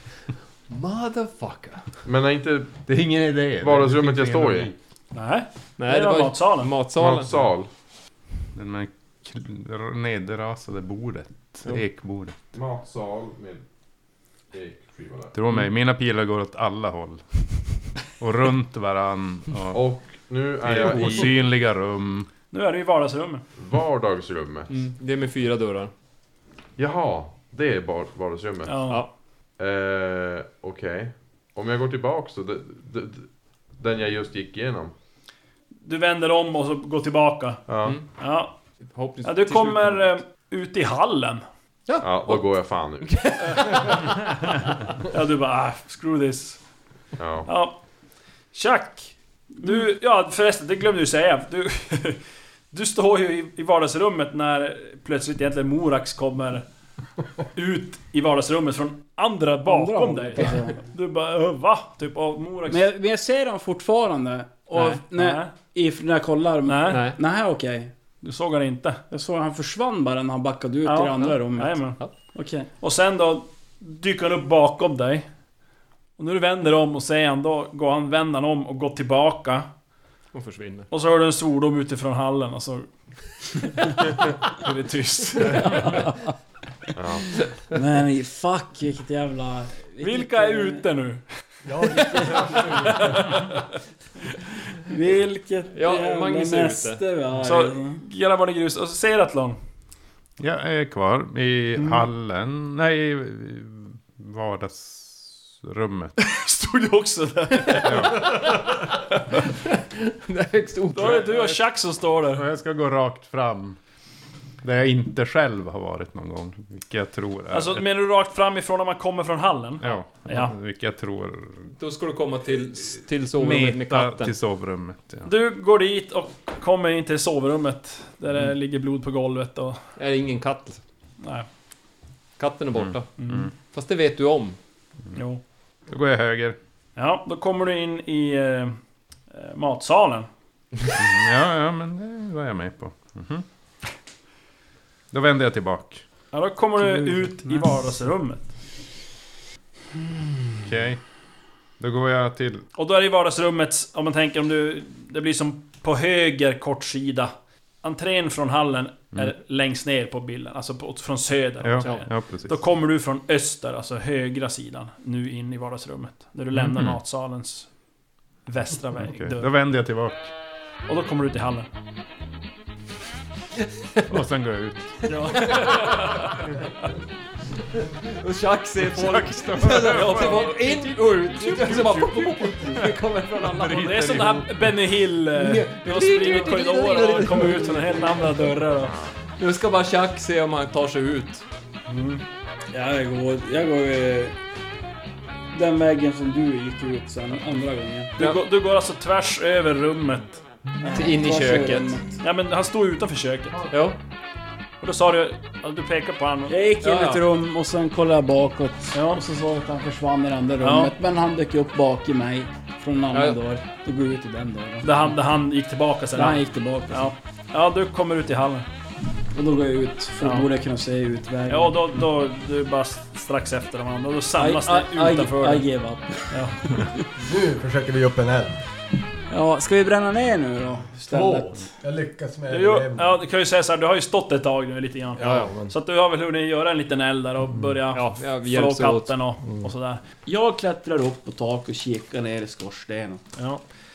Motherfucker. Men är inte Det är ingen idé. Vardagsrummet jag står i. Nej, Nej, det, det var var matsalen. matsalen. matsal. Den med kl- nedrasade bordet. Ekbordet. Matsal med ekskiva där. Tro mig, mina pilar går åt alla håll. Och runt varann. Och Och nu är jag i i osynliga rum. Nu är du i vardagsrummet. vardagsrummet. Mm, det är med fyra dörrar. Jaha, det är bar- vardagsrummet. Ja. Ja. Eh, Okej. Om jag går tillbaks då. Det, det, det, Den jag just gick igenom. Du vänder om och så går tillbaka. Ja, Mm. Ja, Förhoppningsvis. ja du till slut kommer eh, ut i hallen. ja då går jag fan ut. Ja, du bara ah, screw this. Ja. Ja. Chuck! Du, ja förresten, det glömde du säga. Du, du står ju i, i vardagsrummet när plötsligt egentligen Morax kommer ut i vardagsrummet från andra bakom Andra dig. hållet. Du bara "Ö, va? Typ av Morax... Men jag, men jag ser dem fortfarande. Och Nej. när, Nej. I, när jag kollar. Nej. Nej. Nej, okej. Du såg han inte. Jag såg att han försvann bara när han backade ut Ja, i det andra rummet. Jajamän. Okej. Och sen då dyker han upp bakom dig. Och när du vänder om och säger han då går han, vänder han om och går tillbaka. Hon försvinner. Och så hör du en svordom utifrån hallen och så... är det tyst. Ja. Men fuck vilket jävla... vilket, Vilka är eh, ute nu? Ja, det- Vilket Ja, Magnus är ute. vi har. Så- Grabbarn i grus och så Seratlon. Jag är kvar i hallen. Nej, i vardagsrummet. Stod ju också där. Det är högst Då är det oklart. du och Chuck som står Och där. jag ska gå rakt fram. Där jag inte själv har varit någon gång. Vilket jag tror är... Alltså menar du rakt framifrån när man kommer från hallen? ja, Ja. vilket jag tror... Då ska du komma till, till sovrummet med Meta katten. till sovrummet. Ja. Du går dit och kommer in till sovrummet. Där det ligger blod på golvet och... Är det ingen katt? Nej. Katten är borta. Mm. Fast det vet du om. Jo. Då går jag höger. Ja, då kommer du in i eh, eh, matsalen. Ja, ja, men det var jag med på. Mhm. Då vänder jag tillbaka. Ja, då kommer du Gud, ut i vardagsrummet. Okej. Då går jag till... Och då är det i vardagsrummet, om man tänker om du... Det blir som på höger kortsida. Entrén från hallen är längst ner på bilden, alltså på, från söder. om man Ja, säger. ja precis. Då kommer du från öster, alltså högra sidan, nu in i vardagsrummet. När Mm. du lämnar Mhm. matsalens västra väg, Okej, Då dörr. vänder jag tillbaka. Och då kommer du ut i hallen. Och sen går jag ut. Och Chuck ser folk... Ja, så folk in och ut. Så bara... Det kommer från alla Och håll. det är som den här Benny Hill... eh, De springer i korridorer och kommer ut från helt andra dörrar. och- Nu ska bara Chuck se om han tar sig ut. Jag går... Jag går... eh, Den vägen som du gick ut sen andra gången. Du, går, du går alltså tvärs över rummet. Till in i Varsågod. köket. Ja men han står ju utanför köket. Ja. Och då sa du... ja, Du pekar på honom. Jag gick in Ja, i ja. ett rum och sen kollade jag bakåt. Och så såg jag att han försvann i det andra Ja. rummet. Men han dök upp bak i mig. Från en annan Ja, ja. dörr. Då går jag ut i den dörren. Där han, där han gick tillbaka sen. Där han gick tillbaka. Ja. ja, du kommer ut i hallen. Och då går jag ut. För då Ja. borde jag kunna se utvägen. Ja, och då, då... Du är bara strax efter de andra. Då I, samlas ni I, utanför. I, I dig. give up. nu försöker vi ge upp en eld. Ja, ska vi bränna ner nu då? Istället. Jag lyckas med Du, gör- det. ja, du kan ju säga så här, du har ju stått ett tag nu lite grann. Ja, ja, men Så att du har väl hunnit göra en liten eld där och börja Ja, vi flå hjälps åt. katten och, Mm. och sådär. Jag klättrar upp på tak och kikar ner i skorstenen. Ja.